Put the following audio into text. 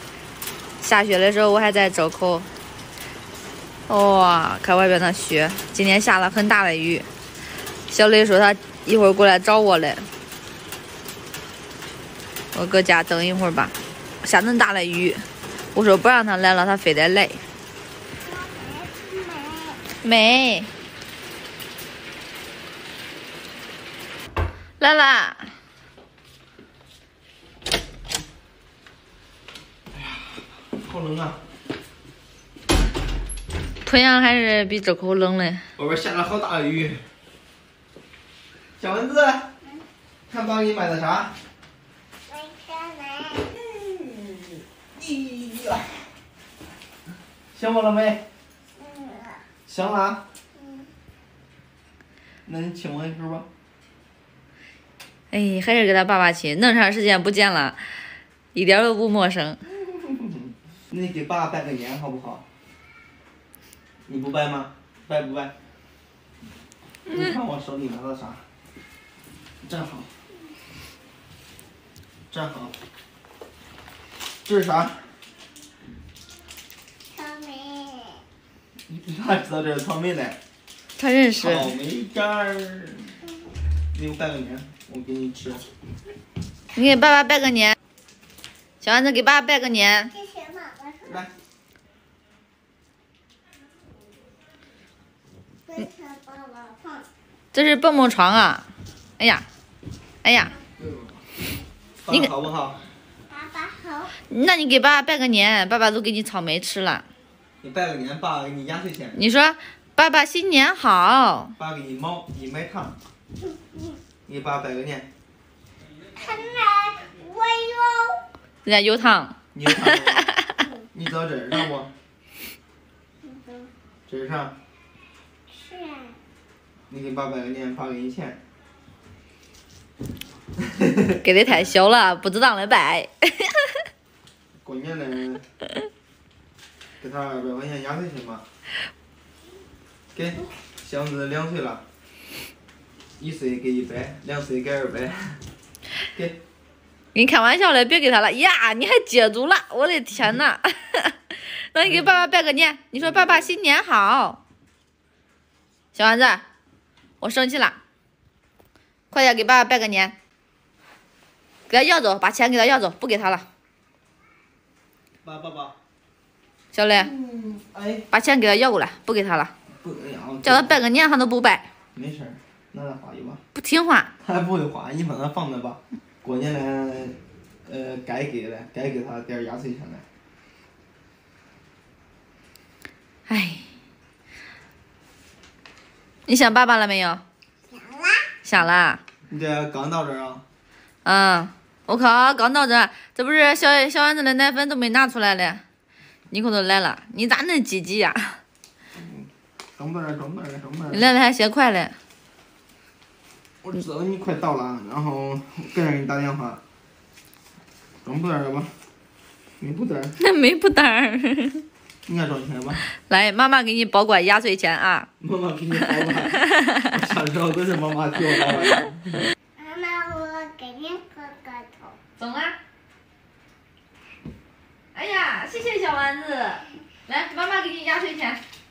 下雪的时候我还在周口。哇，看外边的雪，今天下了很大的雨。小磊说他一会儿过来找我嘞。我搁家等一会儿吧。下那么大的雨，我说不让他来了，他非得来。美。来啦！哎呀，好冷啊！濮阳还是比周口冷嘞。外边下了好大的雨。小蚊子，看爸给你买的啥？买车买。咦呀！想我了没？嗯。想了。嗯。那你亲我一口吧。哎，还是给他爸爸亲，那么长时间不见了，一点都不陌生。你给爸拜个年好不好？你不拜吗？拜不拜？你看我手里拿的啥？站好，站好。这是啥？草莓。你咋知道这是草莓呢？他认识。草莓干儿。你给我拜个年。我给你吃。你给爸爸拜个年，小丸子给爸爸拜个年。来。这是蹦蹦床啊！哎呀，哎呀。你好不好？爸爸好。那你给爸爸拜个年，爸爸都给你草莓吃了。你拜个年，爸给你压岁钱。你说，爸爸新年好。爸给你猫，你买糖。你爸拜个年。他来，我有。人家有糖。你有糖你知道这是啥不？这是啥？是。你给爸拜个年，爸给你钱。给的太小了，不值当的拜。过年嘞，给他二百块钱压岁钱吧。给，箱子两岁了。一岁给一百，两岁给二百，给。跟你开玩笑嘞，别给他了呀！你还接住了，我的天呐！那你给爸爸拜个年，你说爸爸新年好。小丸子，我生气了，快点给爸爸拜个年，给他要走，把钱给他要走，不给他了。爸爸爸。小磊，哎，把钱给他要过来，不给他了。不，叫他拜个年，他都不拜。没事儿。拿它花一把。不听话。他还不会花，你把它放那吧。过年了，呃，该给的，该给他点压岁钱了。哎，你想爸爸了没有？想啦。想啦。你这刚到这儿啊？嗯，我靠，刚到这，这不是小小丸子的奶粉都没拿出来嘞，你可都来了，你咋恁积极呀？你来的还嫌快嘞。我知道你快到了，然后赶紧给你打电话。装布袋了吧？没布袋。那没布袋。你看装钱吧。来，妈妈给你保管压岁钱啊。妈妈给你保管。小时候都是妈妈替我保管。妈妈，我给你磕个头。中啊！哎呀，谢谢小丸子。来，妈妈给你压岁钱。